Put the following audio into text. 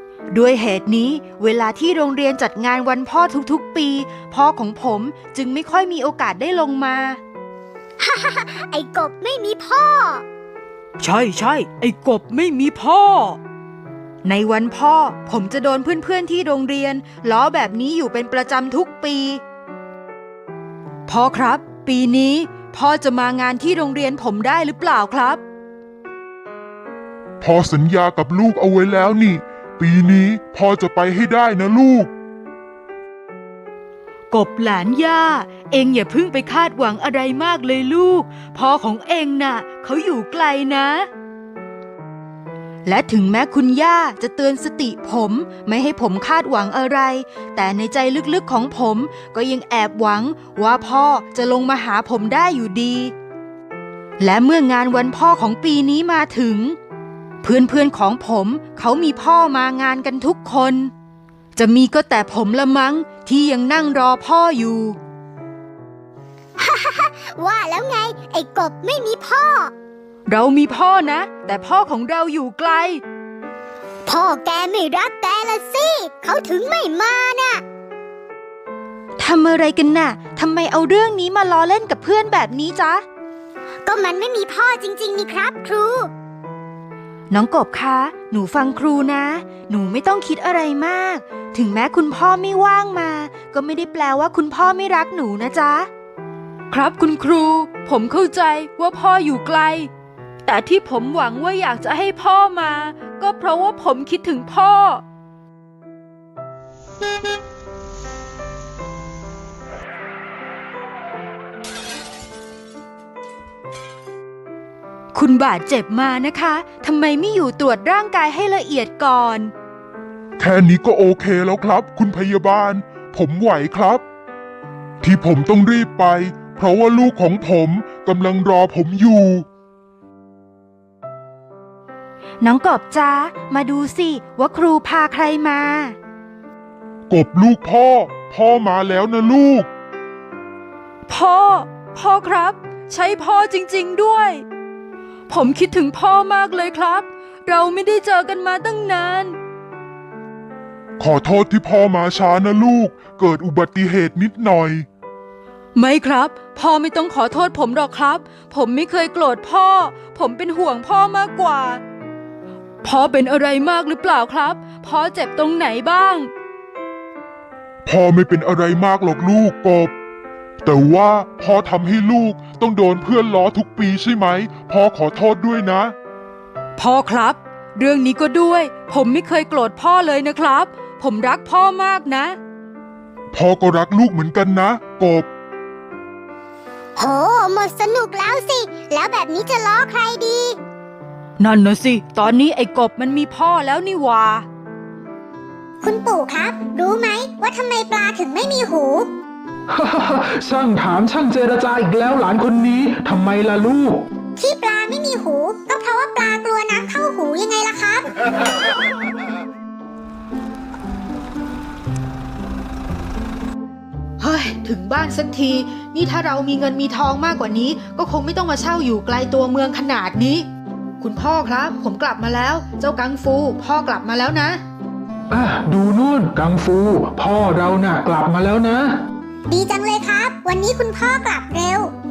ด้วยเหตุนี้เวลาที่โรงเรียนจัดงานวันพ่อทุกๆปี พ่อของผมจึงไม่ค่อยมีโอกาสได้ลงมาไอ้กบไม่มีพ่อ ใช่ใช่ไอ้กบไม่มีพ่อ ในวันพ่อผมจะโดนเพื่อนๆที่โรงเรียนล้อแบบนี้อยู่เป็นประจำทุกปี พ่อครับ ปีนี้พ่อจะมางานที่โรงเรียนผมได้หรือเปล่าครับ พ่อสัญญากับลูกเอาไว้แล้วนี่ ปีนี้พ่อจะไปให้ได้นะลูก กบหลานย่า เองอย่าเพิ่งไปคาดหวังอะไรมากเลยลูก พ่อของเองน่ะ เขาอยู่ไกลนะ และถึงแม้คุณย่าจะเตือนสติผมไม่ให้ผมคาดหวังอะไร แต่ในใจลึกๆของผมก็ยังแอบหวังว่าพ่อจะลงมาหาผมได้อยู่ดี และเมื่องานวันพ่อของปีนี้มาถึง เพื่อนๆของผมเขามีพ่อมางานกันทุกคน จะมีก็แต่ผมละมั้งที่ยังนั่งรอพ่ออยู่ ว่าแล้วไง ไอ้กบไม่มีพ่อ เรามีพ่อนะ แต่พ่อของเราอยู่ไกล พ่อแกไม่รักแกละสิ เขาถึงไม่มาน่ะทำอะไรกันน่ะทำไมเอาเรื่องนี้มาล้อเล่นกับเพื่อนแบบนี้จ๊ะ ก็มันไม่มีพ่อจริง ๆ นี่ครับ ครู น้องกบคะ หนูฟังครูนะ หนูไม่ต้องคิดอะไรมาก ถึงแม้คุณพ่อไม่ว่างมา ก็ไม่ได้แปลว่าคุณพ่อไม่รักหนูนะจ๊ะ ครับคุณครู ผมเข้าใจว่าพ่ออยู่ไกล แต่ที่ผมหวังว่าอยากจะให้พ่อมา ก็เพราะว่าผมคิดถึงพ่อ คุณบาดเจ็บมานะคะ ทำไมไม่อยู่ตรวจร่างกายให้ละเอียดก่อน แค่นี้ก็โอเคแล้วครับ คุณพยาบาล ผมไหวครับ ที่ผมต้องรีบไป เพราะว่าลูกของผมกำลังรอผมอยู่ น้องกบจ้ามาดูสิว่าครูพาใครมา กบลูกพ่อ พ่อมาแล้วนะลูก พ่อ พ่อครับ ใช่พ่อจริง ๆ ด้วย ผมคิดถึงพ่อมากเลยครับ เราไม่ได้เจอกันมาตั้งนาน ขอโทษที่พ่อมาช้านะลูก เกิดอุบัติเหตุนิดหน่อย ไม่ครับ พ่อไม่ต้องขอโทษผมหรอกครับ ผมไม่เคยโกรธพ่อ ผมเป็นห่วงพ่อมากกว่า พ่อเป็นอะไรมากหรือเปล่าครับ พ่อเจ็บตรงไหนบ้าง พ่อไม่เป็นอะไรมากหรอกลูกกบ แต่ว่าพ่อทำให้ลูกต้องโดนเพื่อนล้อทุกปีใช่ไหมพ่อขอโทษด้วยนะ พ่อครับ เรื่องนี้ก็ด้วย ผมไม่เคยโกรธพ่อเลยนะครับ ผมรักพ่อมากนะ พ่อก็รักลูกเหมือนกันนะ กบ โห หมดสนุกแล้วสิ แล้วแบบนี้จะล้อใครดี นั่นนะสิ ตอนนี้ไอ้กบมันมีพ่อแล้วนี่หว่า คุณปู่ครับ รู้ไหมว่าทำไมปลาถึงไม่มีหู ช่างถามช่างเจรจาอีกแล้วหลานคนนี้ทำไมล่ะลูก ที่ปลาไม่มีหู ก็เพราะว่าปลากลัวน้ำเข้าหูยังไงล่ะครับ เฮ้ย ถึงบ้านสักที นี่ถ้าเรามีเงินมีทองมากกว่านี้ ก็คงไม่ต้องมาเช่าอยู่ไกลตัวเมืองขนาดนี้ คุณพ่อครับ ผมกลับมาแล้ว เจ้ากังฟู พ่อกลับมาแล้วนะ อะ ดูนู่นกังฟู พ่อเราน่ะ กลับมาแล้วนะ ดีจังเลยครับ วันนี้คุณพ่อกลับเร็ว